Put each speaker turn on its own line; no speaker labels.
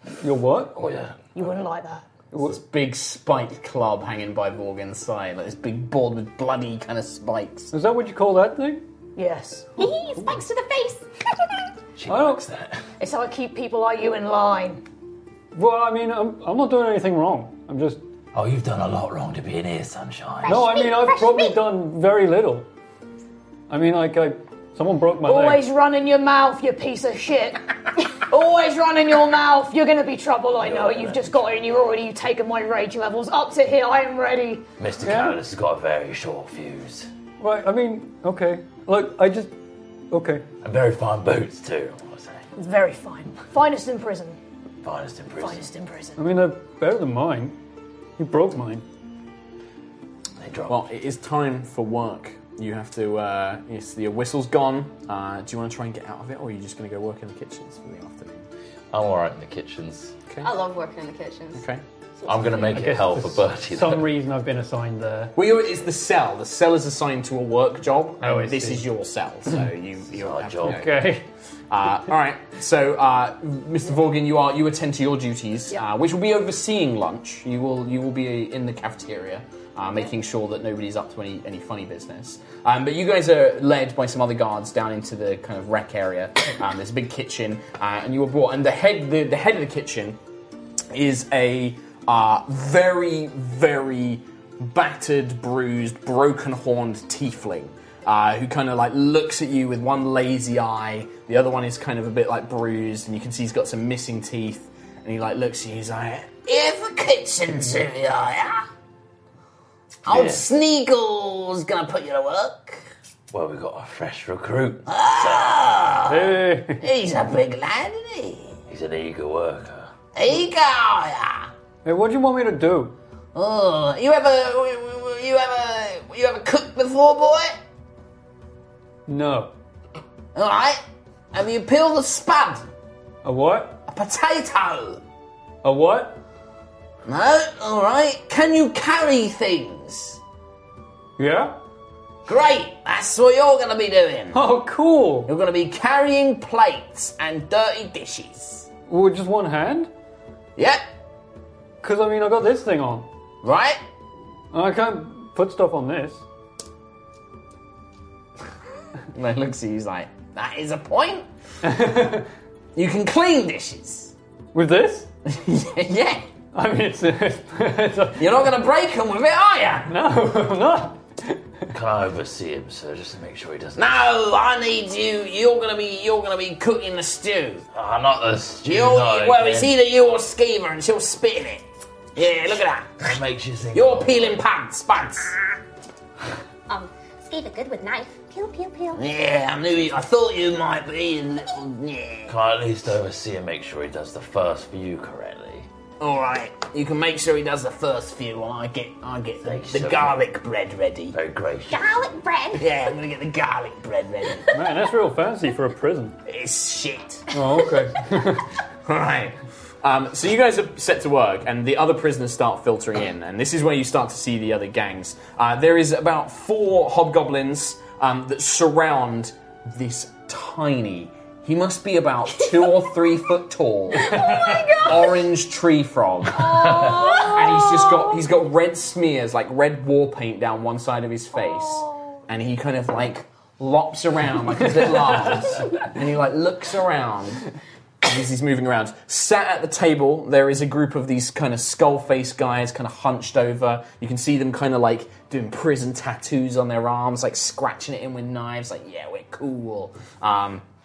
you're what?
Oh, yeah.
You wouldn't like that.
This big spiked club hanging by Vorgan's side, like this big board with bloody kind of spikes.
Is that what you call that thing?
Yes.
Spikes to the face.
She
I don't-
likes that.
It's how I keep people like you in line.
Well, I mean, I'm, I'm not doing anything wrong. I'm just.
Oh, you've done a lot wrong to be in here, sunshine.
No, I mean, I've
fresh
probably
meat.
done very little. I mean, like, I, someone broke my
Always
leg.
running your mouth, you piece of shit. Always running your mouth. You're gonna be trouble, I know. it. You've just got in, you're already you've taken my rage levels up to here, I am ready.
Mr.
Yeah.
Careless has got a very short fuse.
Right, I mean, okay. Look, I just. Okay.
And very fine boots, too, I would say.
It's very fine. Finest in prison.
Finest in prison.
Finest in prison.
I mean, they're better than mine. You broke mine.
They drop.
Well, it is time for work. You have to. Uh, yes, your whistle's gone. Uh, do you want to try and get out of it, or are you just going to go work in the kitchens for the afternoon?
I'm alright in the kitchens.
I love working in the kitchens.
Okay.
I'm going to make it hell for Bertie,
some
though.
reason I've been assigned there.
Well, you're, it's the cell. The cell is assigned to a work job, and
Oh, I
this
see.
is your cell. So you, you
our
have
job.
To go.
Okay.
Uh, all right. So, uh, Mr. Vaughan, you are you attend to your duties, uh, which will be overseeing lunch. You will you will be in the cafeteria, uh, making sure that nobody's up to any, any funny business. Um, but you guys are led by some other guards down into the kind of rec area. Um, there's a big kitchen, uh, and you were brought. And the head the, the head of the kitchen is a uh, very, very battered, bruised, broken horned tiefling uh, who kind of like looks at you with one lazy eye. The other one is kind of a bit like bruised, and you can see he's got some missing teeth. And he like looks at you. He's like,
If a kitchen's in here, yeah? Old
Yeah.
Sneagle's gonna put you to work.
Well, we've got a fresh recruit.
Ah,
Hey.
he's a big lad, isn't he?
He's an eager worker.
He go, yeah.
Hey, what do you want me to do?
Oh, you ever, you ever, you ever cooked before, boy?
No.
All right. Have you peeled a spud?
A what?
A potato?
A what?
No. All right. Can you carry things?
Yeah?
Great. That's what you're going to be doing.
Oh, cool.
You're going to be carrying plates and dirty dishes.
With just one hand?
Yep.
Because, I mean, I got this thing on.
Right.
And I can't put stuff on this.
And then looks at you. He's like, "That is a point. you can clean dishes.
With this?
yeah.
I mean, it's. it's a,
You're not going to break them with it, are you?
no, I'm not.
Can I oversee him, sir, just to make sure he doesn't.
No. I need you. You're going to be. You're going to be cooking the stew.
Ah, not the stew.
You,
no,
well,
again.
it's either you or Skeever, and she'll spit in it. Yeah, look at that.
It makes you think.
You're peeling pads, buds.
Um, Steve, a good with knife. Peel, peel, peel.
Yeah, I knew. You, I thought you might be a little. Yeah.
Can I at least oversee and make sure he does the first view correctly?
All right, you can make sure he does the first few while I get I get the,
Thanks,
the
sir.
garlic bread ready.
Very gracious.
Garlic bread.
Yeah, I'm gonna get the garlic bread ready.
Man, that's real fancy for a prison.
it's shit.
Oh, okay.
All right. Um, so you guys are set to work, and the other prisoners start filtering in, and this is where you start to see the other gangs. Uh, there is about four hobgoblins um, that surround this tiny. He must be about two or three foot tall. Orange tree frog. and he's just got he's got red smears like red war paint down one side of his face and he kind of like lops around like his little arms and he like looks around as he's moving around. Sat at the table, there is a group of these kind of skull faced guys, kind of hunched over. You can see them kind of like doing prison tattoos on their arms, like scratching it in with knives, like, yeah, we're cool. Um,